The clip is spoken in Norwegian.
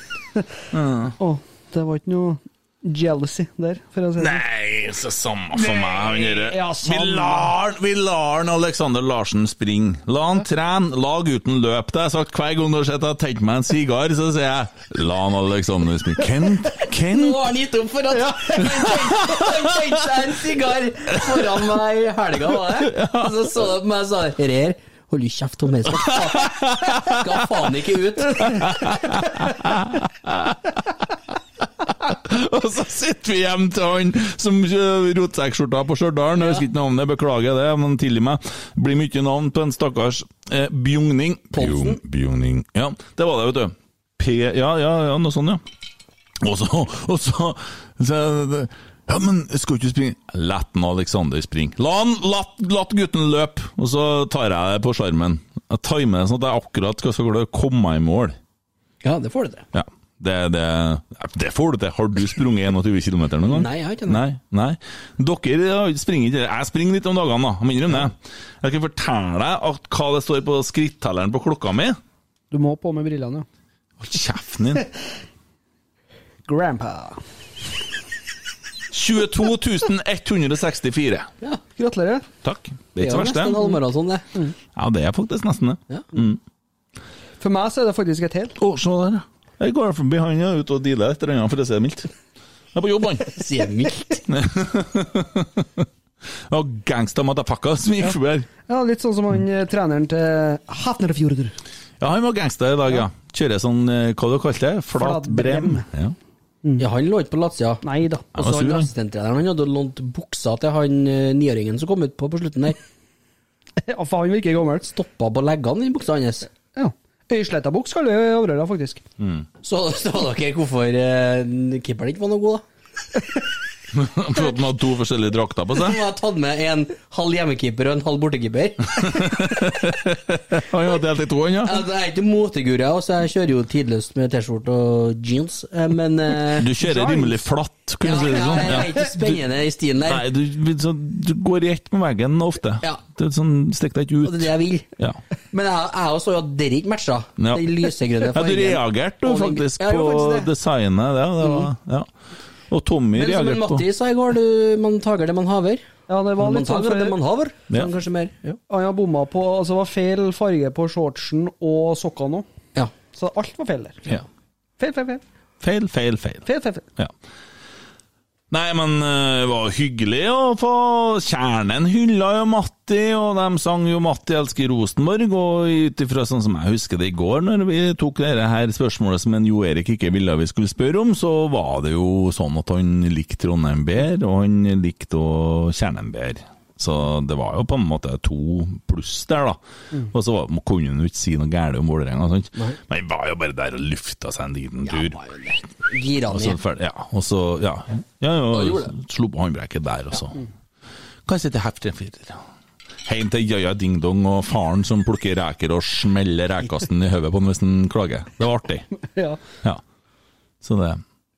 Å, det var ikke noe jealousy der, for å si det sånn. Nei, så samme for meg. Ja, vi lar, vi lar han Alexander Larsen springe. La han trene, lag uten løp. Det har jeg sagt hver gang du har sett jeg har tent meg en sigar, så sier jeg la han Alexander springe. Kent, Kent Nå har han gitt opp for at han tente seg en sigar foran meg i helga, var det? Og så så det på meg og sa Her hold kjeft, Tom. Faen, skal faen ikke ut. Og så sitter vi hjem til han som kjører rotsekkskjorta på Stjørdal. Jeg husker ikke navnet, beklager det, men tilgi meg. Blir mye navn på en stakkars eh, Bjugning. Polsen? Bjugning. Ja, det var det, vet du. P... Ja, ja, ja, noe sånt, ja. Og så, og så, så Ja, men skal du ikke springe? La Alexander springe. La, han, la, la gutten løpe, og så tar jeg det på skjermen. Jeg timer det sånn at jeg akkurat skal klare å komme meg i mål. Ja, det får du til. Ja, det, det, det får du til. Har du sprunget 21 km noen gang? Nei, jeg har ikke det. Nei, nei. Dere springer ikke Jeg springer litt om dagene, da. Jeg må innrømme det. Jeg kan fortelle deg hva det står på skrittelleren på klokka mi. Du må på med brillene, ja. Hold kjeften din. Grandpa. 22.164 Ja, Gratulerer. Takk. Det er er ikke så verst, nesten det. halvmaraton, det. Ja, det er faktisk nesten det. Ja. For meg så er det faktisk et helt. Å, se der, ja. Jeg går forbi han og ut og dealer et eller annet, for å si det mildt. Jeg er på jobb, han. Sier mildt. Og gangsta matapakka som gikk forbi her. Ja, Litt sånn som han eh, treneren til Hafnerfjordur. Ja, han var gangsta i dag, ja. Kjører sånn, eh, hva du kalte det? Flat Flat brem. brem. Ja. Ja, han lå ikke på latsida. Nei da. Og så han assistenttreneren han hadde lånt buksa til han eh, niåringen som kom ut på på slutten der. Ja, faen, han virker gammel. Stoppa på leggene i buksa hans. Ja. Øysletta-buks skal vi Aurora, faktisk. Så så dere hvorfor uh, keeperen ikke var noe god, da? For at han hadde to forskjellige drakter på Han hadde har tatt med en halv hjemmekeeper og en halv bortekeeper. Han hadde delt i to, han, ja. Jeg er ikke moteguru, jeg, så jeg kjører jo tidløst med T-skjorte og jeans, eh, men eh, Du kjører rimelig flatt, kan ja, si det ja, sånn. jeg er ikke spennende i stilen der. Nei, du, så, du går i ett med veggen ofte. Ja. Det er sånn, Stikk deg ikke Og det er det jeg vil. Ja. Men jeg, jeg også så jo at dere ikke matcha. Ja. Den lysegrønne ja, du fargen. reagerte faktisk på faktisk det. designet. Det, det var, ja. Og Tommy Men som Matti sa i går, du, man tager det man haver. Ja, det var Man litt sånn tager det man haver. Ja. Sånn kanskje mer. Ja. Han har bomma på Altså, det var feil farge på shortsen og sokkene òg. ja. Så alt var feil der. ja. Feil, feil, feil. Feil, feil, feil. Feil, feil, feil. Ja. Nei, men eh, det var hyggelig å få Kjernen hylla jo Matti, og de sang jo 'Matti elsker Rosenborg', og ut ifra sånn som jeg husker det i går, når vi tok det her spørsmålet som en Jo Erik ikke ville vi skulle spørre om, så var det jo sånn at han likte Trondheim bedre, og han likte Kjernen bedre. Så det var jo på en måte to pluss der, da. Og så var- kunne han jo ikke si noe galt om Vålerenga. Men han var jo bare der og lufta seg en liten tur. Gira han igjen. ja, og så ja, ja, ja slo på håndbrekket der, og så Kanskje til heftig firer. Heim til Jaja Ding Dong og faren som plukker reker og smeller rekekasten i hodet på han hvis han klager. Det var artig. Ja. Ja. Så det